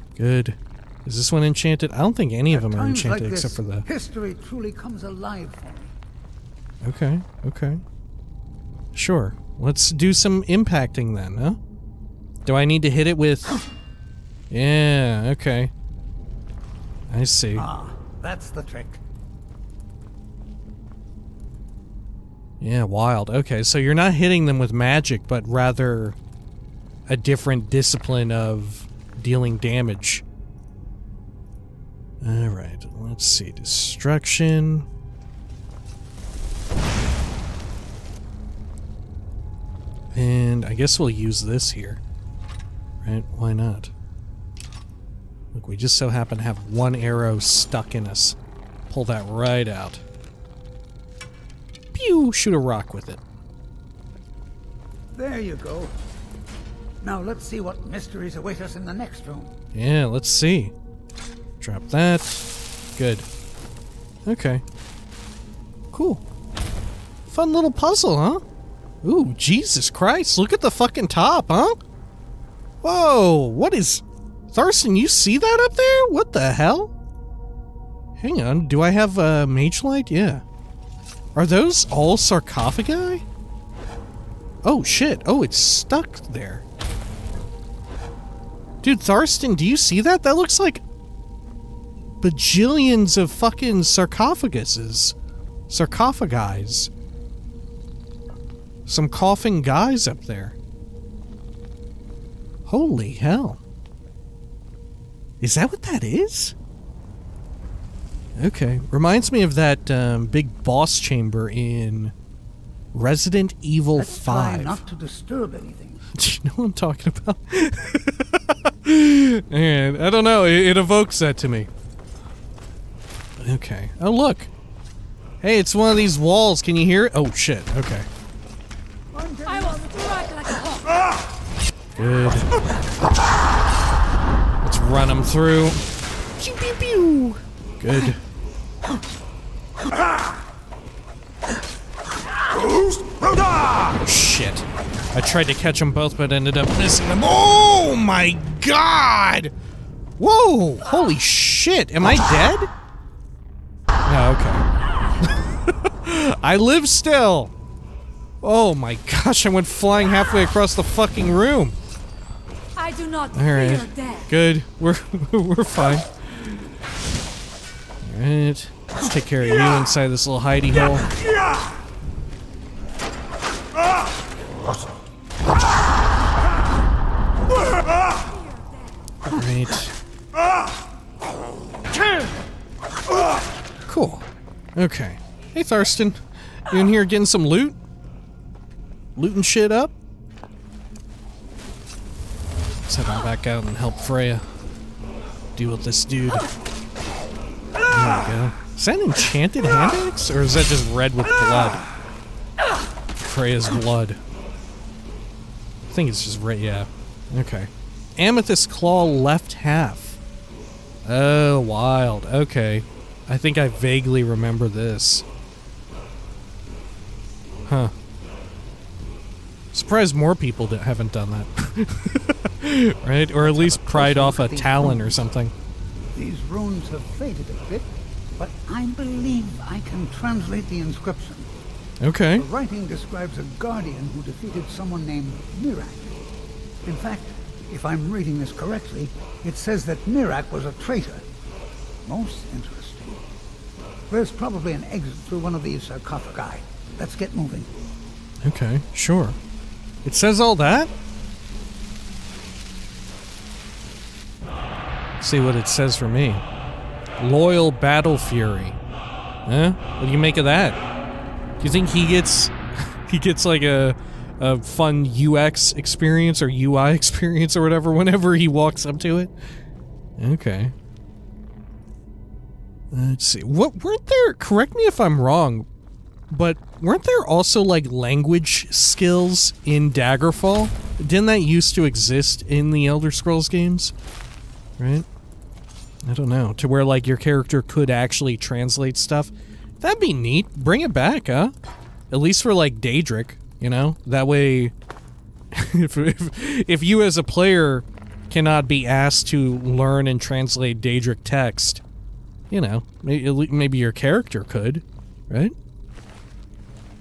Good. Is this one enchanted? I don't think any of them are enchanted like this, except for the. history truly comes alive. Okay, okay. Sure. Let's do some impacting then, huh? Do I need to hit it with. Yeah, okay. I see. Ah, that's the trick. Yeah, wild. Okay, so you're not hitting them with magic, but rather a different discipline of dealing damage. Alright, let's see. Destruction. And I guess we'll use this here. Right? Why not? Look, we just so happen to have one arrow stuck in us. Pull that right out. Pew! Shoot a rock with it. There you go. Now let's see what mysteries await us in the next room. Yeah, let's see. Drop that. Good. Okay. Cool. Fun little puzzle, huh? Ooh, Jesus Christ, look at the fucking top, huh? Whoa, what is... Tharstan, you see that up there? What the hell? Hang on, do I have a mage light? Yeah. Are those all sarcophagi? Oh shit, oh it's stuck there. Dude, Tharstan, do you see that? That looks like bajillions of fucking sarcophaguses. Sarcophagi. Some coughing guys up there. Holy hell. Is that what that is? Okay. Reminds me of that um, big boss chamber in Resident Evil Let's 5. try not to disturb anything. Do you know what I'm talking about? and I don't know, it, it evokes that to me. Okay. Oh, look. Hey, it's one of these walls. Can you hear it? Oh, shit. Okay. I will strike like a hawk. Good. Let's run them through. Pew, pew, pew. Good. Shit. I tried to catch them both, but ended up missing them. Oh my god! Whoa! Holy shit! Am I dead? No, okay. I live still! Oh my gosh, I went flying halfway across the fucking room. I do not Alright. fear death. Good. We're we're fine. Alright. Let's take care of you inside this little hidey hole. Great. Cool. Okay. Hey Thurston. You in here getting some loot? Looting shit up? Let's head on back out and help Freya deal with this dude. There we go. Is that an enchanted hand axe? Or is that just red with blood? Freya's blood. I think it's just red, yeah. Okay. Amethyst claw left half. Oh, wild. Okay. I think I vaguely remember this. Huh. Surprised more people that haven't done that. right? Or at least pried off a talon or something. These runes have faded a bit, but I believe I can translate the inscription. Okay. The writing describes a guardian who defeated someone named Miraak. In fact, if I'm reading this correctly, it says that Miraak was a traitor. Most interesting. There's probably an exit through one of these sarcophagi. Let's get moving. Okay, sure. It says all that? See what it says for me. Loyal Battle Fury. Huh? What do you make of that? Do you think he gets he gets like a a fun UX experience or UI experience or whatever whenever he walks up to it? Okay. Let's see. What weren't there correct me if I'm wrong, but weren't there also like language skills in Daggerfall? Didn't that used to exist in the Elder Scrolls games? Right? I don't know. To where like your character could actually translate stuff. That'd be neat. Bring it back, huh? At least for like Daedric, you know? That way if, if if you as a player cannot be asked to learn and translate Daedric text, you know, maybe, maybe your character could, right?